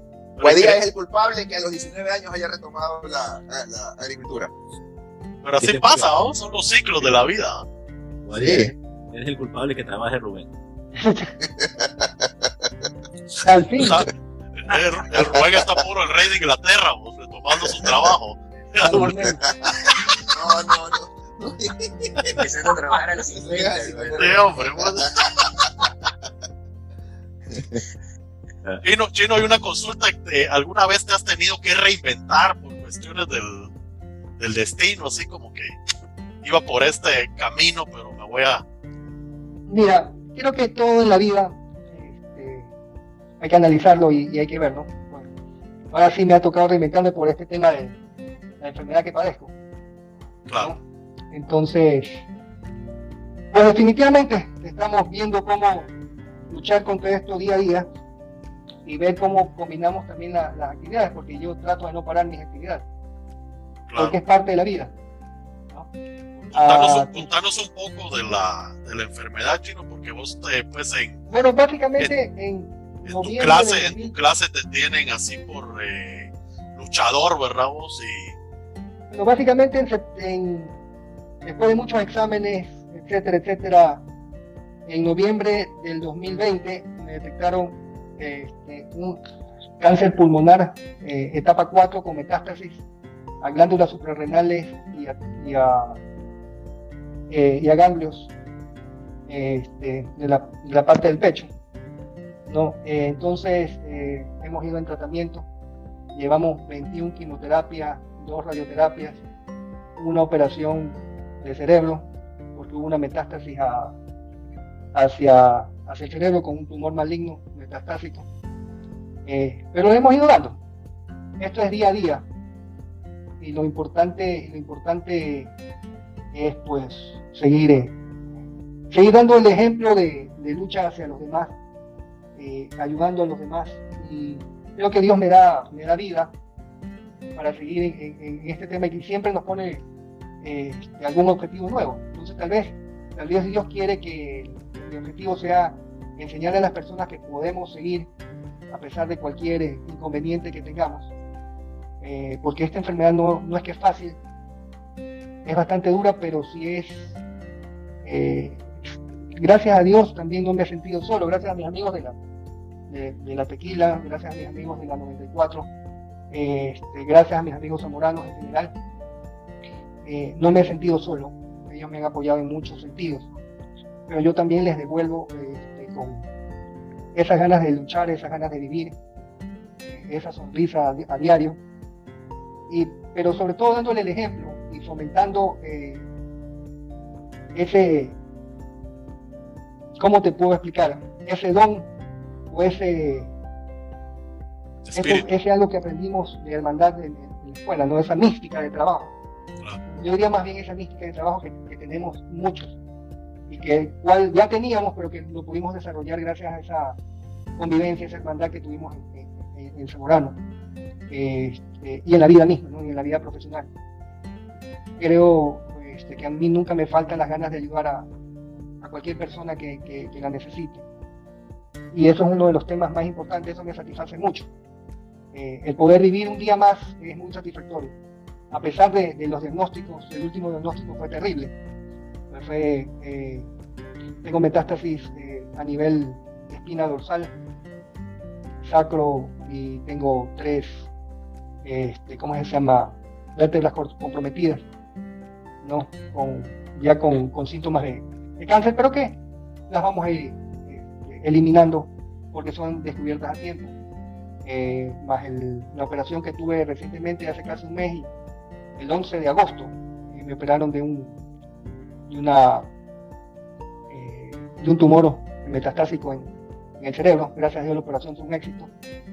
Guadilla es el culpable que a los 19 años haya retomado la, la, agricultura. Pero así pasa, ¿no? Son los ciclos de la vida. Guadilla, eres el culpable que trabaje Rubén. Al fin. el, el Rubén está puro el rey de Inglaterra, vos, retomando su trabajo. no, no, no. Empezando a trabajar a los 50. Sí, hombre. Chino, Chino, hay una consulta. Eh, ¿Alguna vez te has tenido que reinventar por cuestiones del, del destino? Así como que iba por este camino, pero me voy a. Mira, creo que todo en la vida hay que analizarlo y, hay que verlo. Bueno, ahora sí me ha tocado reinventarme por este tema de la enfermedad que padezco. Claro. Entonces, pues definitivamente estamos viendo cómo luchar contra esto día a día y ver cómo combinamos también las actividades, porque yo trato de no parar mis actividades, porque es parte de la vida. Ah, contanos, un, poco de la, de la enfermedad, Chino, porque vos te, pues en... Bueno, básicamente en, en tu clase, en tu clase te tienen así por eh, luchador, ¿verdad vos? Y... Bueno, básicamente después de muchos exámenes, etcétera, etcétera, en noviembre del 2020 me detectaron este, un cáncer pulmonar eh, etapa 4 con metástasis a glándulas suprarrenales y a, y a, eh, a ganglios este, de, la, de la parte del pecho. ¿no? Eh, entonces, hemos ido en tratamiento, llevamos 21 quimioterapias, dos radioterapias, una operación de cerebro, porque hubo una metástasis hacia, hacia el cerebro con un tumor maligno metastásico. Eh, pero hemos ido dando. Esto es día a día. Y lo importante, lo importante es pues seguir, seguir dando el ejemplo de, de lucha hacia los demás eh, ayudando a los demás. Y creo que Dios me da, me da vida para seguir en, este tema y que siempre nos pone eh, algún objetivo nuevo. Entonces tal vez, tal vez Dios quiere que el objetivo sea enseñarle a las personas que podemos seguir a pesar de cualquier inconveniente que tengamos. Eh, porque esta enfermedad no, no, es que es fácil, es bastante dura, pero sí es, gracias a Dios también no me he sentido solo, gracias a mis amigos de la, de, la tequila, gracias a mis amigos de la 94, este, gracias a mis amigos zamoranos en general, eh, no me he sentido solo, ellos me han apoyado en muchos sentidos, pero yo también les devuelvo este, con esas ganas de luchar, esas ganas de vivir, esa sonrisa a, diario, y, pero sobre todo dándole el ejemplo y fomentando eh, ese, ¿cómo te puedo explicar? Ese don o ese, ese, algo que aprendimos de hermandad en, la escuela, ¿no? esa mística de trabajo. Yo diría más bien esa mística de trabajo que, tenemos muchos que cual ya teníamos, pero que lo pudimos desarrollar gracias a esa convivencia, esa hermandad que tuvimos en, en, este, y en la vida misma, y en la vida profesional. Creo este, que a mí nunca me faltan las ganas de ayudar a, cualquier persona que, la necesite. Y eso es uno de los temas más importantes, eso me satisface mucho. Eh, el poder vivir un día más es muy satisfactorio. A pesar de, de los diagnósticos, el último diagnóstico fue terrible. Fue, eh, tengo metástasis eh, a nivel espina dorsal, sacro y tengo tres, este, ¿cómo se llama? Vértebras comprometidas, ¿no? Con, ya con, síntomas de, cáncer, pero que las vamos a ir eh, eliminando porque son descubiertas a tiempo. Eh, más el, la operación que tuve recientemente hace casi un mes, y el 11 de agosto, me operaron de un, de una, de un tumor metastásico en, el cerebro. Gracias a Dios la operación fue un éxito.